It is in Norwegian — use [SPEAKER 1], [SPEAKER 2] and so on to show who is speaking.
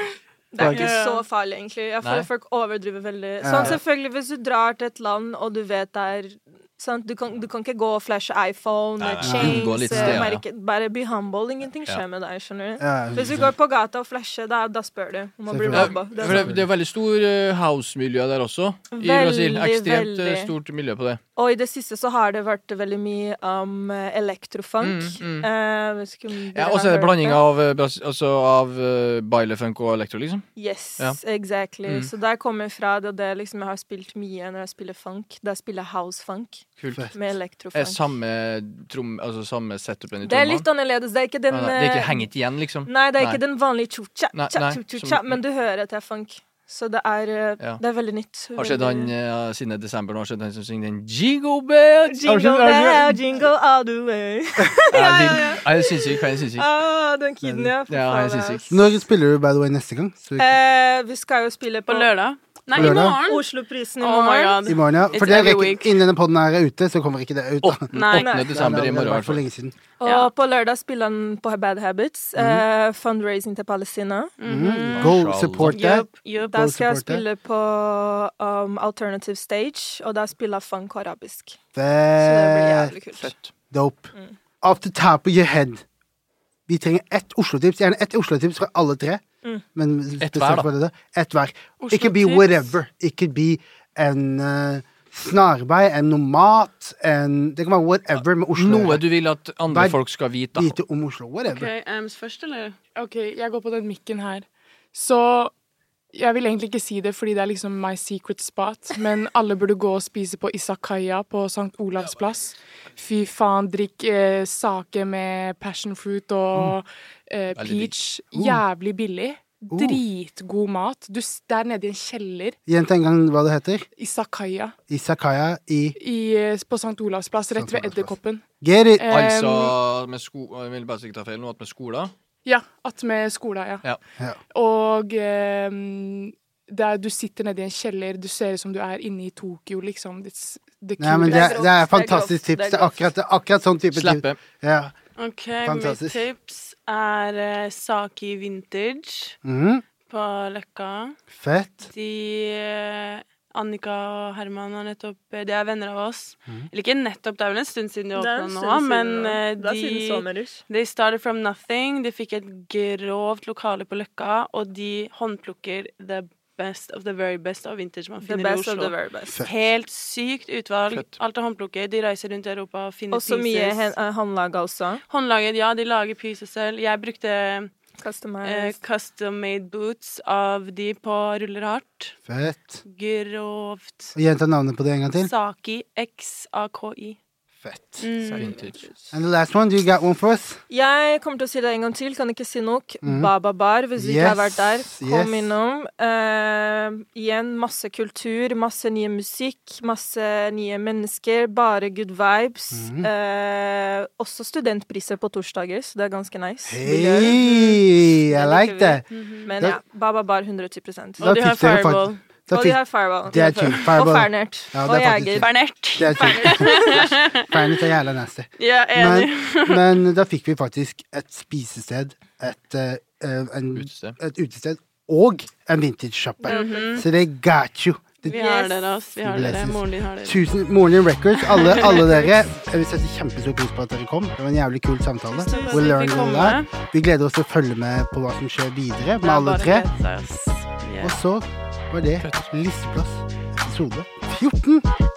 [SPEAKER 1] Det er ikke
[SPEAKER 2] Ja.
[SPEAKER 1] så farlig, egentlig. Jeg
[SPEAKER 3] Nei.
[SPEAKER 1] føler folk overdriver veldig.
[SPEAKER 4] Ja.
[SPEAKER 1] Sånn selvfølgelig, Hvis du drar til et land og du vet det er sant? Du, kan, du kan ikke gå og flashe iPhone
[SPEAKER 3] Nei,
[SPEAKER 1] og
[SPEAKER 3] nei, nei. Unngå
[SPEAKER 1] chains
[SPEAKER 3] litt
[SPEAKER 1] eh,
[SPEAKER 3] steder, ja.
[SPEAKER 1] merke, Bare be humble. Ingenting skjer med deg. skjønner du?
[SPEAKER 4] Ja,
[SPEAKER 1] Hvis du går på gata og flasher, da, da spør du om å bli
[SPEAKER 4] Selvfølgelig.
[SPEAKER 3] Ja,
[SPEAKER 1] mobba.
[SPEAKER 3] for
[SPEAKER 1] Det er
[SPEAKER 3] det, det er veldig stor eh, house-miljø der også, i
[SPEAKER 1] Veldig,
[SPEAKER 3] Brasil. Ekstremt eh,
[SPEAKER 1] veldig.
[SPEAKER 3] stort miljø på det.
[SPEAKER 1] sånn. Og i det siste så har det vært veldig mye om eh, elektrofunk.
[SPEAKER 3] Mm, mm.
[SPEAKER 1] Eh, vet ikke om dere
[SPEAKER 3] Ja,
[SPEAKER 1] har
[SPEAKER 3] og så er
[SPEAKER 1] hørt
[SPEAKER 3] det blanding av, eh, Bras- altså av eh, bailefunk og elektro, liksom.
[SPEAKER 1] Yes,
[SPEAKER 3] Ja.
[SPEAKER 1] exactly.
[SPEAKER 3] Mm.
[SPEAKER 1] Så der kommer jeg fra det, det liksom jeg har spilt mye når jeg spiller funk. Da spiller jeg house funk
[SPEAKER 3] Kult.
[SPEAKER 1] med
[SPEAKER 3] Er
[SPEAKER 1] elektrofunk.
[SPEAKER 3] samme trom... Altså samme setupen i
[SPEAKER 1] Det er
[SPEAKER 3] trommene?
[SPEAKER 1] litt annerledes. Det er ikke den
[SPEAKER 3] Ah, nei, det er ikke
[SPEAKER 1] eh,
[SPEAKER 3] hengt igjen, liksom?
[SPEAKER 1] Nei, det er ikke
[SPEAKER 3] Nei.
[SPEAKER 1] den vanlige chucha,
[SPEAKER 3] Nei,
[SPEAKER 1] cha,
[SPEAKER 3] nei,
[SPEAKER 1] chucha,
[SPEAKER 3] som-
[SPEAKER 1] men du hører at det er funk. Så det er, eh,
[SPEAKER 3] Ja.
[SPEAKER 1] det er veldig nytt.
[SPEAKER 3] Har
[SPEAKER 1] Veldig-
[SPEAKER 3] sett han eh, siden desember nå, har sett han som synger den Jingle Bell!
[SPEAKER 1] Jingle bell, jingle all the way.
[SPEAKER 3] Ja, den- ja, den er sinnssyk. Den er sinnssyk.
[SPEAKER 1] Ah, den kiden, ja.
[SPEAKER 3] Ja, jeg
[SPEAKER 1] faen,
[SPEAKER 3] synes
[SPEAKER 1] ass.
[SPEAKER 3] ikke.
[SPEAKER 4] Når spiller du By the Way neste gang? Så,
[SPEAKER 1] Eh, vi skal jo spille på,
[SPEAKER 2] På lørdag? Nei,
[SPEAKER 4] På
[SPEAKER 2] i
[SPEAKER 4] lørdag?
[SPEAKER 2] morgen.
[SPEAKER 1] Osloprisen i
[SPEAKER 2] Oh my
[SPEAKER 1] morgen.
[SPEAKER 2] god.
[SPEAKER 4] I morgen, ja. For
[SPEAKER 2] It's
[SPEAKER 4] det
[SPEAKER 2] every
[SPEAKER 4] rekker,
[SPEAKER 2] week.
[SPEAKER 4] innen denne podden her er ute, så kommer ikke det ut. da.
[SPEAKER 3] 8.
[SPEAKER 2] Nei.
[SPEAKER 3] desember i morgen, altså. i hvert
[SPEAKER 4] For
[SPEAKER 3] fall.
[SPEAKER 4] lenge siden.
[SPEAKER 1] og
[SPEAKER 2] Ja.
[SPEAKER 1] på lørdag spiller han på Bad Habits.
[SPEAKER 3] Mhm.
[SPEAKER 1] eh, fundraising til Palestina.
[SPEAKER 4] Mm. Go support that.
[SPEAKER 2] Yup, yup.
[SPEAKER 1] Da skal jeg
[SPEAKER 4] supporte.
[SPEAKER 1] spille på um, Alternative Stage, og da spiller jeg funk og arabisk. Så det blir
[SPEAKER 4] Fett.
[SPEAKER 1] jævlig kult.
[SPEAKER 4] Dope. Off the top of your head. Vi trenger ett Oslo-tips. Gjerne ett Oslo-tips fra alle tre. Men spesielt
[SPEAKER 3] hver, da.
[SPEAKER 4] for dere. Ett hver. It could be
[SPEAKER 2] Oslo-tips.
[SPEAKER 4] whatever. It could be en eh, snarvei, en noe mat, en Det kan være whatever med Oslo.
[SPEAKER 3] Noe du vil at andre
[SPEAKER 4] Vær-
[SPEAKER 3] folk skal vite, da.
[SPEAKER 4] Vite om Oslo. Whatever.
[SPEAKER 2] Ok, Ams først, eller?
[SPEAKER 5] OK, jeg går på den mikken her. Så jeg vil egentlig ikke si det, fordi det er liksom my secret spot, men alle burde gå og spise på Isakaya på St. Olavs plass. Fy faen, drikk eh, sake med passion fruit og eh,
[SPEAKER 3] Veldig
[SPEAKER 5] peach.
[SPEAKER 4] Mm. Uh.
[SPEAKER 5] Jævlig billig.
[SPEAKER 4] Uh.
[SPEAKER 5] Dritgod mat. Du, s- det er nede i en kjeller.
[SPEAKER 4] Gjenta en gang hva det heter.
[SPEAKER 5] Isakaya
[SPEAKER 4] Isakaya i
[SPEAKER 5] i, eh, på St. Olavs plass, rett ved
[SPEAKER 4] Olavs plass.
[SPEAKER 5] Edderkoppen.
[SPEAKER 4] Get it!
[SPEAKER 5] Eh,
[SPEAKER 3] Altså med sko... Jeg vil bare ikke ta feil nå, at med skoler
[SPEAKER 5] Ja, attmed skolen, ja.
[SPEAKER 3] Ja.
[SPEAKER 4] Ja.
[SPEAKER 5] Og eh, der du sitter nede i en kjeller, du ser ut som du er inne i Tokyo, liksom. Det, s- det
[SPEAKER 4] Nei, men det,
[SPEAKER 5] kule-
[SPEAKER 1] Det
[SPEAKER 4] er- det er
[SPEAKER 1] er grovt, det er
[SPEAKER 4] fantastisk
[SPEAKER 1] grovt, det er
[SPEAKER 4] tips. Det er
[SPEAKER 1] grovt.
[SPEAKER 4] akkurat, det er akkurat sånn type tips.
[SPEAKER 3] Slippe.
[SPEAKER 4] Ja.
[SPEAKER 2] Ok,
[SPEAKER 4] Fantastisk.
[SPEAKER 2] mitt tips er eh, Saki Vintage
[SPEAKER 4] Mhm.
[SPEAKER 2] på Løkka.
[SPEAKER 4] Fett.
[SPEAKER 2] De eh, Annika og Herman har nettopp eh, De er venner av oss. Eller ikke nettopp, det er vel en stund siden de
[SPEAKER 1] Det er
[SPEAKER 2] åpna
[SPEAKER 1] en
[SPEAKER 2] nå,
[SPEAKER 1] stund siden
[SPEAKER 2] men
[SPEAKER 1] nå.
[SPEAKER 2] eh,
[SPEAKER 1] Det er siden
[SPEAKER 2] de
[SPEAKER 1] sommerrush.
[SPEAKER 2] They started from nothing. De fikk et grovt lokale på Løkka, og de håndplukker the best of the very best av vintage man
[SPEAKER 1] The
[SPEAKER 2] finner i
[SPEAKER 1] best of
[SPEAKER 2] Oslo.
[SPEAKER 1] the very best.
[SPEAKER 2] Helt sykt utvalg.
[SPEAKER 3] Fett.
[SPEAKER 2] Alt er håndplukket. De reiser rundt i Europa og finner
[SPEAKER 1] Og så mye
[SPEAKER 2] pieces.
[SPEAKER 1] hen- eh, håndlaga også.
[SPEAKER 2] Håndlaget, ja, de lager pieces selv. Jeg brukte eh,
[SPEAKER 1] Customized.
[SPEAKER 2] custom made boots av de på Ruller Hardt.
[SPEAKER 4] Fett.
[SPEAKER 2] Grovt.
[SPEAKER 4] Og Gjenta navnet på det en gang til.
[SPEAKER 2] Saki. X-A-K-I.
[SPEAKER 4] Fett.
[SPEAKER 2] Eh, mm.
[SPEAKER 3] Vintage.
[SPEAKER 4] And the last one, do you got one for us?
[SPEAKER 1] Jeg kommer til å si det en gang til, kan ikke si nok. Baba Bar, hvis du ikke har vært der,
[SPEAKER 4] Mhm. Yes,
[SPEAKER 1] kom
[SPEAKER 4] yes.
[SPEAKER 1] innom. Eh, igjen, masse kultur, masse nye musikk, masse nye mennesker, bare good vibes.
[SPEAKER 4] Mhm.
[SPEAKER 1] Eh, også studentpriser på torsdager, så det er ganske nice. Billøp.
[SPEAKER 4] Hey, I like that.
[SPEAKER 1] Men
[SPEAKER 4] Da-
[SPEAKER 1] ja, Baba Bar 110
[SPEAKER 4] Da
[SPEAKER 2] Og de har
[SPEAKER 4] fikk dere faktisk-
[SPEAKER 2] fireball.
[SPEAKER 4] Da
[SPEAKER 1] Og de
[SPEAKER 4] fikk,
[SPEAKER 1] har fireball.
[SPEAKER 4] Det er kjipt.
[SPEAKER 1] Og
[SPEAKER 4] Fireball. Ja, det
[SPEAKER 1] Fernert.
[SPEAKER 4] er
[SPEAKER 1] og
[SPEAKER 4] faktisk
[SPEAKER 1] Jeger.
[SPEAKER 4] kjipt.
[SPEAKER 2] Bernert.
[SPEAKER 4] det er kjipt. Fernet er jævla nasty.
[SPEAKER 2] Ja, enig.
[SPEAKER 4] Men, men da fikk vi faktisk et spisested, et, eh, eh, en,
[SPEAKER 3] Utested.
[SPEAKER 4] et utested og en vintage-sjappe. Så det got you. Det
[SPEAKER 2] Vi har dere, ass. Vi har dere.
[SPEAKER 4] Blessings.
[SPEAKER 2] Moren din har dere.
[SPEAKER 4] Tusen Morning Records, alle, alle dere. Jeg vil sette kjempestor pris på at dere kom. Det var en jævlig kul samtale.
[SPEAKER 2] Tusen takk
[SPEAKER 4] We'll
[SPEAKER 2] for at
[SPEAKER 4] learn
[SPEAKER 2] vi eh? fikk
[SPEAKER 4] a
[SPEAKER 2] komme.
[SPEAKER 4] lot. Vi gleder oss til å følge med på hva som skjer videre med alle tre.
[SPEAKER 2] Det er bare fett, ass. Vi er-
[SPEAKER 4] Og så var det listeplass episode 14.